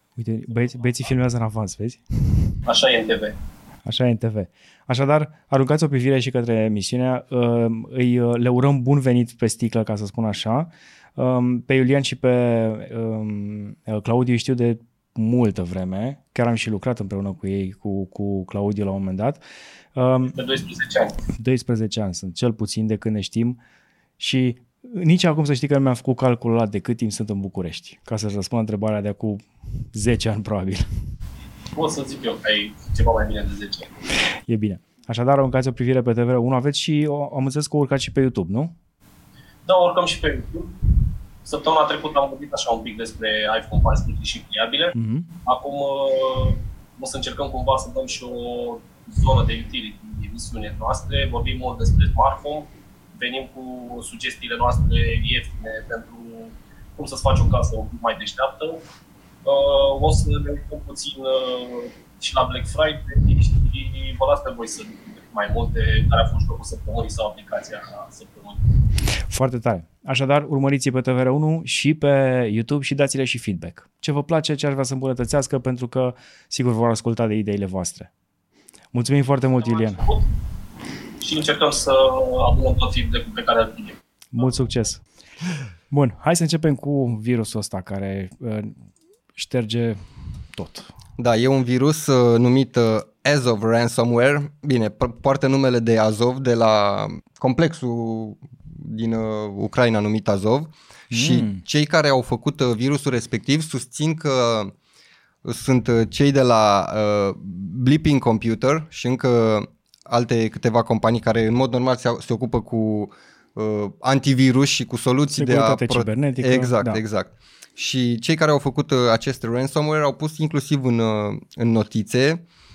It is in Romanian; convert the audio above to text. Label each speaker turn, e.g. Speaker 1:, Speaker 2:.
Speaker 1: Uite, băieți, băieții filmează în avans, vezi?
Speaker 2: așa e în TV.
Speaker 1: Așa e în TV. Așadar, aruncați o privire și către emisiunea. Uh, Îi uh, le urăm bun venit pe sticlă, ca să spun așa. Um, Pe Iulian și pe um, Claudiu îi știu de multă vreme. Chiar am și lucrat împreună cu ei, cu, cu Claudiu la un moment dat. Um,
Speaker 2: De 12 ani.
Speaker 1: 12 ani sunt, cel puțin de când ne știm și nici acum să știi că nu mi-am făcut calculul ăla de cât timp sunt în București, ca să-ți răspund întrebarea de acum 10 ani probabil.
Speaker 2: Pot să zic eu că ai ceva mai bine de 10 ani.
Speaker 1: E bine. Așadar, aruncați o privire pe TV1. Aveți și, o, am înțeles că urcați și pe YouTube, nu?
Speaker 2: Da, urcăm și pe YouTube. Săptămâna trecută am vorbit așa un pic despre iPhone 14 și pliabile.
Speaker 1: Mm-hmm.
Speaker 2: Acum uh, o să încercăm cumva să dăm și o zonă de utility emisiune noastre. Vorbim mult despre smartphone. Venim cu sugestiile noastre ieftine pentru cum să-ți faci o casă un pic mai deșteaptă. Uh, o să ne uităm puțin uh, și la Black Friday și vă las pe voi să mai multe care a fost jocul săptămânii sau aplicația săptămânii.
Speaker 1: Foarte tare. Așadar, urmăriți pe TVR1 și pe YouTube și dați-le și feedback. Ce vă place, ce ar vrea să îmbunătățească, pentru că sigur vor asculta de ideile voastre. Mulțumim foarte mult, Iulian.
Speaker 2: Și încercăm să adunăm tot feedback pe care îl primim.
Speaker 1: Mult succes! Bun, hai să începem cu virusul ăsta care uh, șterge tot.
Speaker 3: Da, e un virus uh, numit uh, Azov Ransomware. Bine, poartă numele de Azov de la complexul din uh, Ucraina numit Azov mm. și cei care au făcut uh, virusul respectiv susțin că sunt uh, cei de la uh, Blipping Computer și încă alte câteva companii care în mod normal se, se ocupă cu uh, antivirus și cu soluții
Speaker 1: Securitate
Speaker 3: de a...
Speaker 1: cibernetică.
Speaker 3: Exact,
Speaker 1: da.
Speaker 3: exact. Și cei care au făcut uh, acest ransomware au pus inclusiv în, uh, în notițe